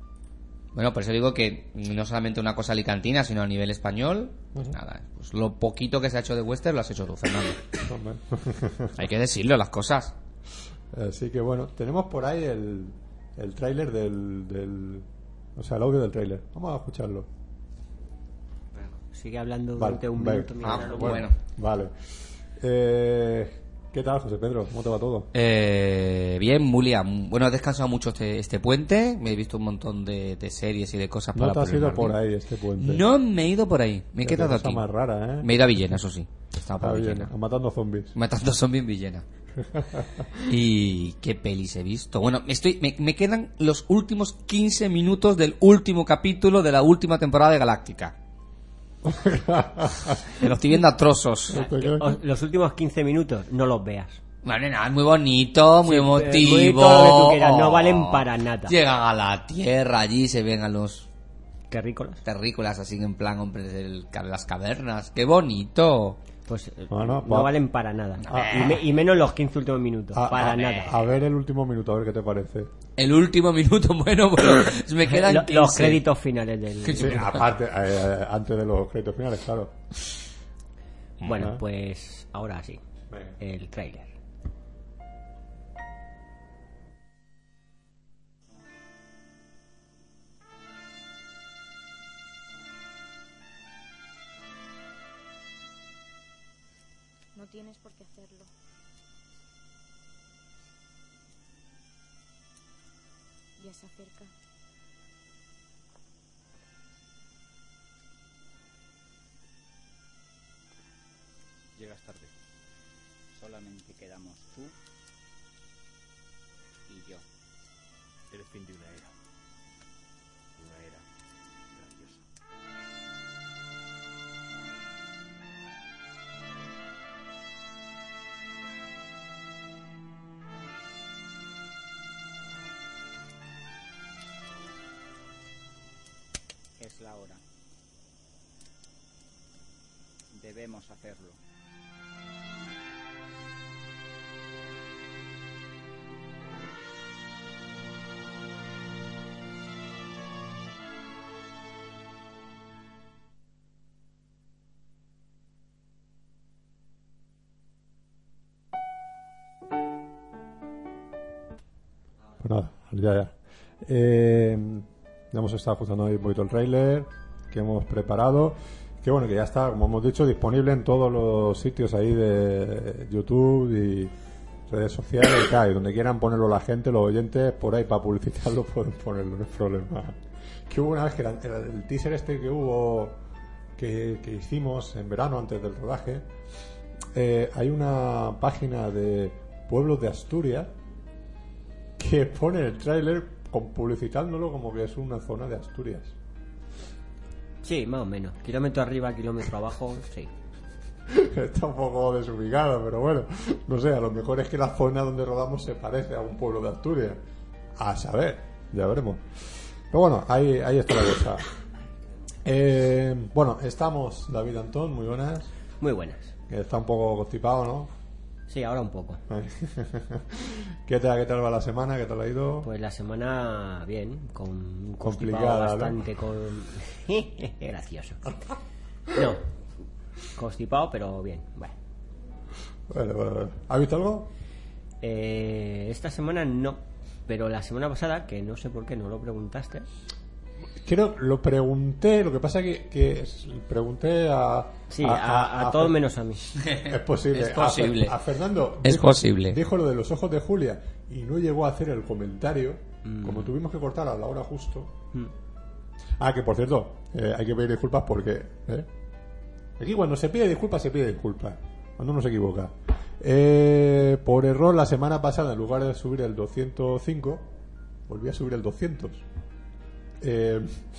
Bueno, por eso digo que no solamente una cosa alicantina, sino a nivel español. Nada, pues lo poquito que se ha hecho de western lo has hecho tú, Fernando. Hombre. Hay que decirlo, las cosas. Así que bueno, tenemos por ahí el, el tráiler del, del. O sea, el audio del tráiler. Vamos a escucharlo. Sigue hablando durante un venga. minuto. Ah, mientras lo bueno. Vale. Eh, ¿Qué tal, José Pedro? ¿Cómo te va todo? Eh, bien, Mulia. Bueno, he descansado mucho este, este puente. Me he visto un montón de, de series y de cosas para No te has poner ido en por orden. ahí este puente. No me he ido por ahí. Me he Qué quedado cosa aquí. más rara, ¿eh? Me he ido a Villena, eso sí. Estaba Está por bien, Villena. matando zombies. Matando zombies en Villena. y qué pelis he visto. Bueno, estoy, me, me quedan los últimos 15 minutos del último capítulo de la última temporada de Galáctica. me lo estoy viendo a trozos. O- los últimos 15 minutos no los veas. Bueno, nada, es muy bonito, muy Sí, emotivo. Oh. muy todo lo que tú quieras, no valen para nada. Llegan a la Tierra, allí se ven a los Terrícolas. terrícolas así en plan hombres de las cavernas. ¡Qué bonito! Pues eh, Bueno, no va- valen para nada. Ah. y, me- y menos los 15 últimos minutos. A- para a- nada. A ver el último minuto, a ver qué te parece. El último minuto, bueno, bueno, me quedan Lo- los 15. créditos finales del... Sí, Sí, aparte, eh, antes de los créditos finales, claro. Bueno, Ajá. pues ahora sí. El tráiler. No tienes por qué hacerlo. Ya se acerca. Llegas tarde. Solamente quedamos tú y yo. El fin de una era. Una era grandiosa. Es la hora. Debemos hacerlo. Pues Nada, ya, ya. Eh, ya hemos estado ajustando hoy un poquito el trailer que hemos preparado. Que bueno, que ya está, como hemos dicho, disponible en todos los sitios ahí de YouTube y redes sociales y tal. Y donde quieran ponerlo la gente, los oyentes, por ahí para publicitarlo pueden ponerlo, no es problema. Que hubo una vez que era- era el teaser este que hubo, que, que hicimos en verano antes del rodaje, eh, hay una página de pueblos de Asturias que pone el tráiler con- publicitándolo como que es una zona de Asturias. Sí, más o menos. Kilómetro arriba, kilómetro abajo, sí. Está un poco desubicado, pero bueno, no sé, a lo mejor es que la zona donde rodamos se parece a un pueblo de Asturias. A saber, ya veremos. Pero bueno, ahí, ahí está la cosa. Eh, bueno, estamos David Antón, muy buenas. Muy buenas. que Está un poco constipado, ¿no? Sí, ahora un poco. ¿Qué tal, ¿Qué tal va la semana? ¿Qué tal ha ido? Pues la semana bien, con un constipado Complicada, ¿no? bastante con gracioso. No. Constipado, pero bien. Bueno. Bueno, bueno, bueno. ¿Has visto algo? Eh, esta semana no, pero la semana pasada, que no sé por qué no lo preguntaste, Creo, lo pregunté, lo que pasa que, que es- pregunté a... sí, a, a todos ah, menos a mí. Es posible. Es A Fer- posible. A, Fernando. Es posible. Dijo lo de los ojos de Julia y no llegó a hacer el comentario. Mm. Como tuvimos que cortar a la hora justo. Ah, que por cierto, eh, hay que pedir disculpas porque. ¿eh? Aquí cuando se pide disculpas, se pide disculpas. Cuando uno se equivoca. Eh, por error, la semana pasada, en lugar de subir el 205, volví a subir el 200. Eh,